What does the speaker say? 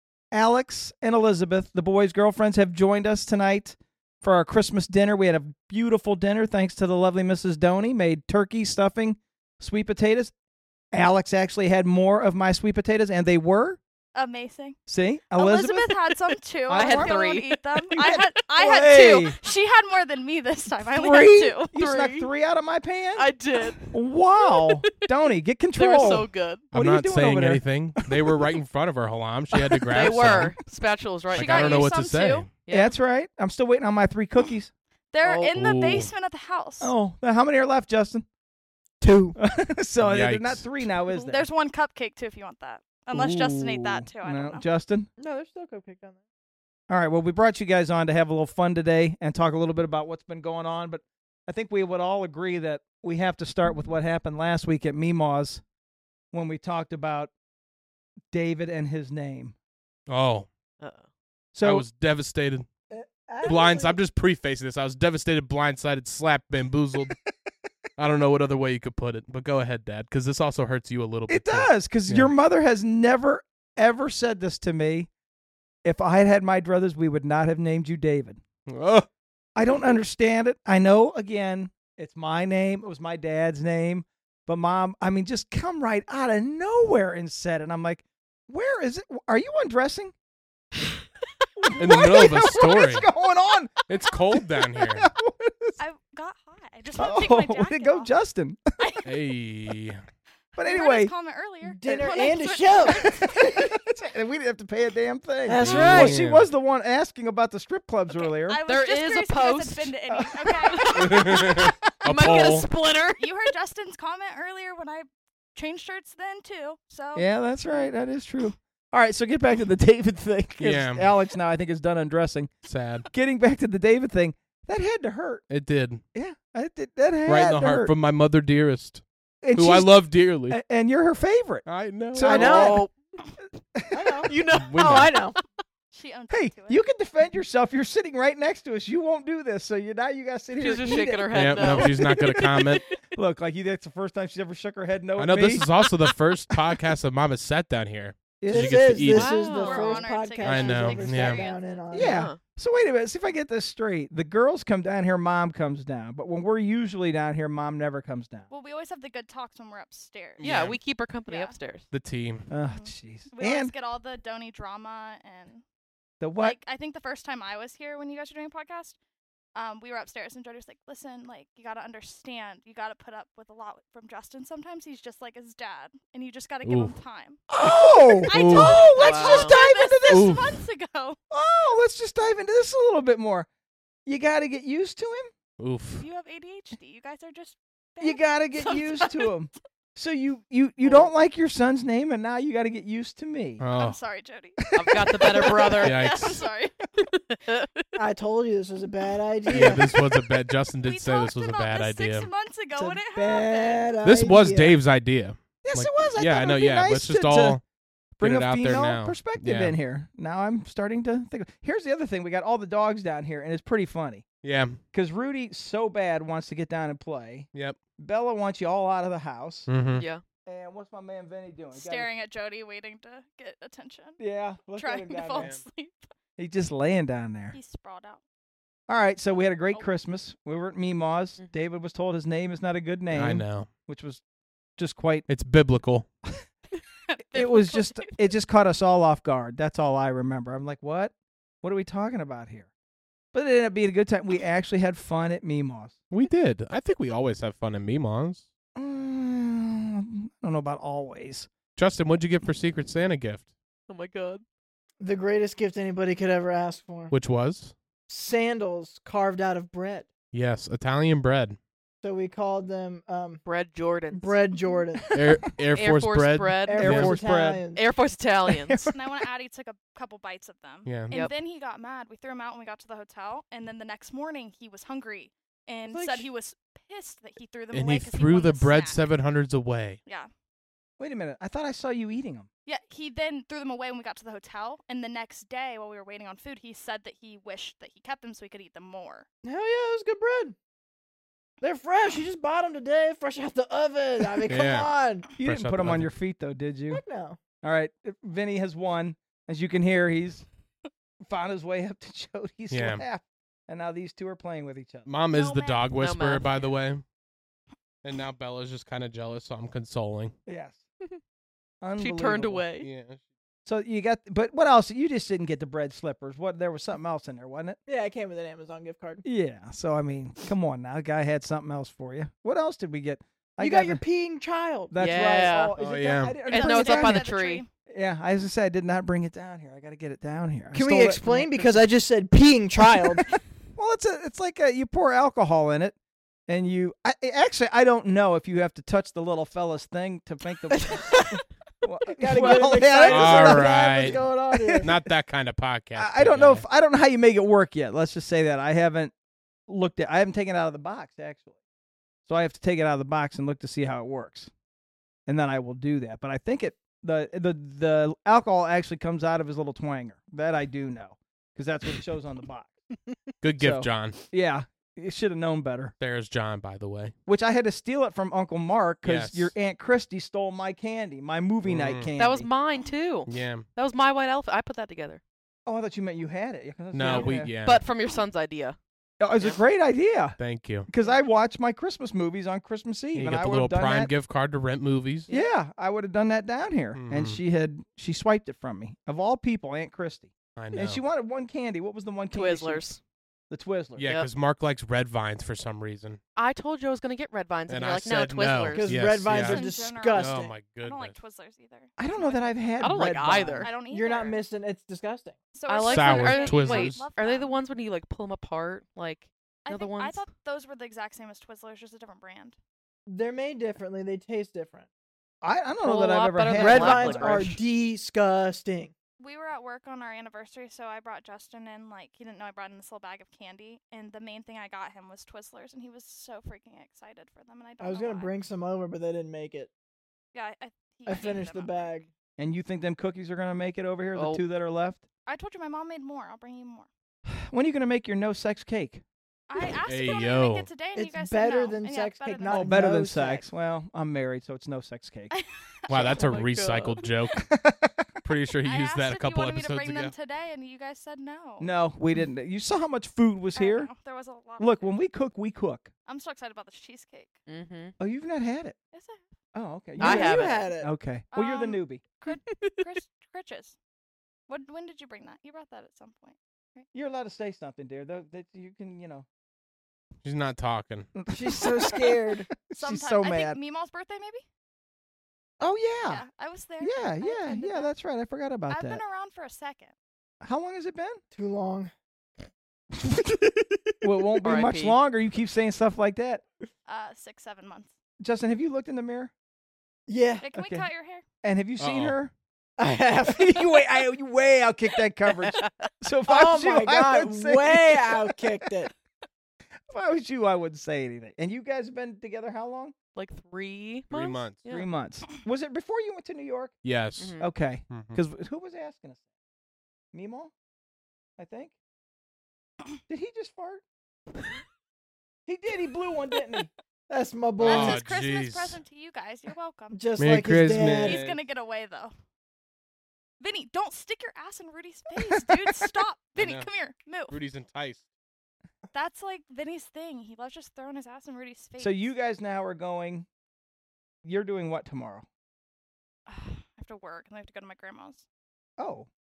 Alex and Elizabeth, the boys' girlfriends, have joined us tonight for our Christmas dinner. We had a beautiful dinner thanks to the lovely Mrs. Doney. Made turkey, stuffing, sweet potatoes. Alex actually had more of my sweet potatoes, and they were. Amazing. See, Elizabeth, had some too. I had was gonna three. Eat them. You I had had I had three. two. She had more than me this time. I only three. had two. You snuck three out of my pants. I did. Wow, Donny, get They control. were so good. What I'm are you not doing saying over there? anything. They were right in front of her, Halam. She had to They grab were some. spatula's right. She Like, got I don't know you what some to say. too? Yeah. That's right. I'm still waiting on my three cookies. They're Oh. in the Ooh. basement of the house. Oh, now how many are left, Justin? Two. so there's Yikes. not three now, is there? There's one cupcake too if you want that. Unless Justin ate that Ooh. too. I no, don't know. Justin. no, there's still cupcake down there. All right. Well, we brought you guys on to have a little fun today and talk a little bit about what's been going on. But I think we would all agree that we have to start with what happened last week at Mima's when we talked about David and his name. Oh, Uh-oh. So Uh, I was devastated. Blinds. I'm just prefacing this. I was devastated, blindsided, slapped, bamboozled. I don't know what other way you could put it, but go ahead, Dad, because this also hurts you a little bit. It too. does, because Yeah. your mother has never ever said this to me. If I had had my druthers, we would not have named you David. Ugh. I don't understand it. I know again, it's my name. It was my dad's name. But mom, I mean, just come right out of nowhere and said it. And I'm like, where is it? Are you undressing? In the What middle of is- a story. What is going on? It's cold down here. What is- I got hot. I just want to take my oh, jacket way to go, off. Justin. Hey. But I heard his anyway, comment earlier. Dinner When I and a switched show. and we didn't have to pay a damn thing. That's Well, right. she was the one asking about the strip clubs Okay, earlier. I was There just is a curious if you guys had post. been to any- Okay. a You might get a poll. splinter. you heard Justin's comment earlier when I changed shirts then too. So Yeah, that's right. That is true. All right, so get back to the David thing. 'cause Yeah. Alex now I think is done undressing. Sad. Getting back to the David thing, that had to hurt. It did. Yeah, that, did- that had Right in the to heart hurt. from my mother dearest, and who I she's- love dearly. a- And you're her favorite. I know. So I know. I know. You know. Window. Oh, I know. she owns Hey, up to it. you can defend yourself. You're sitting right next to us. You won't do this, so you now you got to sit here. She's and just eat shaking it. her Yeah, head. no, she's not going to comment. Look, like you. That's the first time she's ever shook her head no. I at know me. this is also the first podcast that Mama sat down here. It She This gets to is eat. this is Wow. the We're first honored to podcast get I she's know, ever yeah. sat down in on. Yeah. So wait a minute. See if I get this straight. The girls come down here. Mom comes down. But when we're usually down here, mom never comes down. Well, we always have the good talks when we're upstairs. Yeah, Yeah. we keep her company Yeah. upstairs. The team. Oh, jeez. We always And get all the Donny drama and the what? like I think the first time I was here when you guys were doing a podcast, um, we were upstairs and Jody was like, "Listen, like you gotta understand, you gotta put up with a lot from Justin. Sometimes he's just like his dad, and you just gotta give him Oof. time." oh, I Ooh. told oh, let's Wow. just dive into this. this Oof. months ago. Oh, let's just dive into this a little bit more. You got to get used to him. Oof. You have ADHD. You guys are just. You bad. got to get used to him. So you you you don't like your son's name, and now you got to get used to me. Oh. I'm sorry, Jody. I've got the better brother. I'm Yikes. sorry. I told you this was a bad idea. Yeah, this was a bad. Justin we did say talked this was a about bad this idea. Six months ago It's a when it happened. bad This was idea. Dave's idea. yes, Like, it was. I yeah, thought I it know. would be Yeah, nice let's just to, to all bring put it a out there female now. perspective Yeah. in here. Now I'm starting to think. Here's the other thing: we got all the dogs down here, and it's pretty funny Yeah. because Rudy so bad wants to get down and play. Yep. Bella wants you all out of the house. Mm-hmm. Yeah. And what's Oh my man Vinny doing? Got his- Staring at Jody, waiting to get attention. Yeah, look at him trying to down fall there. asleep. He's just laying down there. He's sprawled out. All right, so we had a great Oh. Christmas. We were at Mima's. Mhm. David was told his name is not a good name, I know. which was just quite. It's biblical. It was just. It just caught us all off guard. That's all I remember. I'm like, what? What are we talking about here? But it ended up being a good time. We actually had fun at Mima's. We did. I think we always have fun in Mimons. Mm, I don't know about always. Justin, what'd you get for Secret Santa gift? Oh my god. The greatest gift anybody could ever ask for. Which was? Sandals carved out of bread. Yes, Italian bread. So we called them um, Bread Jordan. bread Jordan. Air, Air, Force, bread. Air, Yeah. Force Force bread. Italians. Air Force Italians. And I want to add, he took a couple bites of them. Yeah. And Yep. then he got mad. We threw him out when we got to the hotel. And then the next morning, he was hungry and Like said sh- he was pissed that he threw them And away. he 'cause threw won the bread snack. 700s away. Yeah. Wait a minute. I thought I saw you eating them. Yeah. He then threw them away when we got to the hotel. And the next day, while we were waiting on food, he said that he wished that he kept them so he could eat them more. Hell yeah, it was good bread. They're fresh. You just bought them today, fresh out the oven. I mean, come Yeah. on. You Fresh didn't put out the them on oven. your feet though, did you? Heck no. All right, Uh, Vinny has won. As you can hear, he's found his way up to Jody's Yeah. lap, and now these two are playing with each other. Mom is No the mouth. dog No whisperer, mouth, by the way. And now Bella's just kind of jealous, so I'm consoling. Yes. She turned Unbelievable. away. Yeah. So you got, but what else? You just didn't get the bread slippers. What? There was something else in there, wasn't it? Yeah, it came with an Amazon gift card. Yeah. So I mean, come on now, guy had something else for you. What else did we get? I you got, your the- peeing child. That's Yeah. right. Oh, it yeah. down? I didn't- I And didn't no, bring Right it it's up down there here. by the at tree. Yeah, I was gonna say I did not bring it down here. I got to get it down here. I Can stole we it- explain? Because I just said peeing child. Well, it's a, it's like a, you pour alcohol in it, and you. I, I- actually, I don't know if you have to touch the little fella's thing to make the. well, Gotta well, get him yeah, I excited. don't All know. All right. right. What's going on here? Not that kind of podcast. I, I don't know guy. if I don't know how you make it work yet. Let's just say that I haven't looked at. I haven't taken it out of the box actually, so I have to take it out of the box and look to see how it works, and then I will do that. But I think it the the the alcohol actually comes out of his little twanger. That I do know because that's what it shows on the box. Good gift, so. John. Yeah, you should have known better. There's John, by the way. Which I had to steal it from Uncle Mark because Yes. your aunt Christy stole my candy, my movie night Mm. candy. That was mine too. Yeah. That was my white elephant. I put that together, Oh, I thought you meant you had it. Yeah. No, we, yeah. but from your son's idea. Oh, it was a great idea. Thank you. because I watch my Christmas movies on Christmas Eve, You and got I the would little have done Prime that. gift card to rent movies. yeah, I would have done that down here, and Mhm. she had she swiped it from me. Of all people, Aunt Christie, I know. and she wanted one candy. What was the one candy? she- Twizzlers. the Twizzlers. yeah, Yep. because Mark likes red vines for some reason. I told you I was gonna get red vines, and, And you're I like, no, said no. Twizzlers. Because Yes, red vines yeah. are Just in general. disgusting. Oh my I goodness. don't like Twizzlers either. I don't know that I've had. I don't like Red Vine. either. I don't either. You're not missing. It's disgusting. So I it's like Sour them. Are they, wait, Twizzlers. Love are they the that. ones when you like pull them apart? Like I, No, the think- I ones- thought those were the exact same as Twizzlers, just a different brand. They're made differently. They taste different. I, I don't Well, know a that lot I've ever better had. than Red black vines are licorice. disgusting. We were at work on our anniversary, so I brought Justin in. Like he didn't know I brought in this little bag of candy, and the main thing I got him was Twizzlers, and he was so freaking excited for them. And I don't. I was know gonna why. bring some over, but they didn't make it. Yeah, I, I, he I hated finished the them. bag. And you think them cookies are gonna make it over here? The Oh. two that are left. I told you my mom made more. I'll bring you more. When are you gonna make your no sex cake? I asked Hey, if I yo. make it today, and you It's guys better said no. than And yeah, sex it's better cake, than not Oh, no better than sex. sex. Well, I'm married, so it's no sex cake. Wow, that's a my God. recycled joke. Pretty sure he uh, I used asked that a if couple you wanted episodes me to bring ago. them today, and you guys said no. no, we didn't. You saw how much food was I don't here. know. There was a lot. Look, of food. when we cook, we cook. I'm so excited about this cheesecake. Mm-hmm. Oh, you've not had it. Is it Oh, okay. I you You- have you it. had it. Okay. Well, you're the Um, newbie. Critch, Critch's? What? When did you bring that? You brought that at some point. You're allowed to say something, dear. Though that you can, you know. She's not talking. She's so scared. Sometime. She's so I mad. think Meemaw's birthday, maybe. oh yeah. Yeah, I was there. Yeah, I yeah, attended yeah. that. That's right. I forgot about I've that. been around for a second. How long has it been? Too long. well, it won't be much RIP. longer. You keep saying stuff like that. Uh, six, seven months. Justin, have you looked in the mirror? Yeah, Hey, can Okay. we cut your hair? And have you seen Uh-oh. her? I have. you way, I, you way outkicked that coverage. So if I oh was you, my I god, would say, way out kicked it. If I was you, I wouldn't say anything. And you guys have been together how long? Like three months. Three months. Yeah. Three months. Oh, Was it before you went to New York? Yes. Mm-hmm. Mhm. Okay. Mhm. Because who was asking us? Mimo, I think. Did he just fart? he did. He blew one, didn't he? That's my boy. That's Oh, his Christmas jeez. present to you guys. You're welcome. Just Merry like his Christmas. dad. He's gonna get away though. Vinny, don't stick your ass in Rudy's face, dude. Stop, Vinny. know. Come here. Move. Rudy's enticed. That's like Vinny's thing. He loves just throwing his ass in Rudy's face. So you guys now are going. You're doing what tomorrow? I have to work, and I have to go to my grandma's. Oh,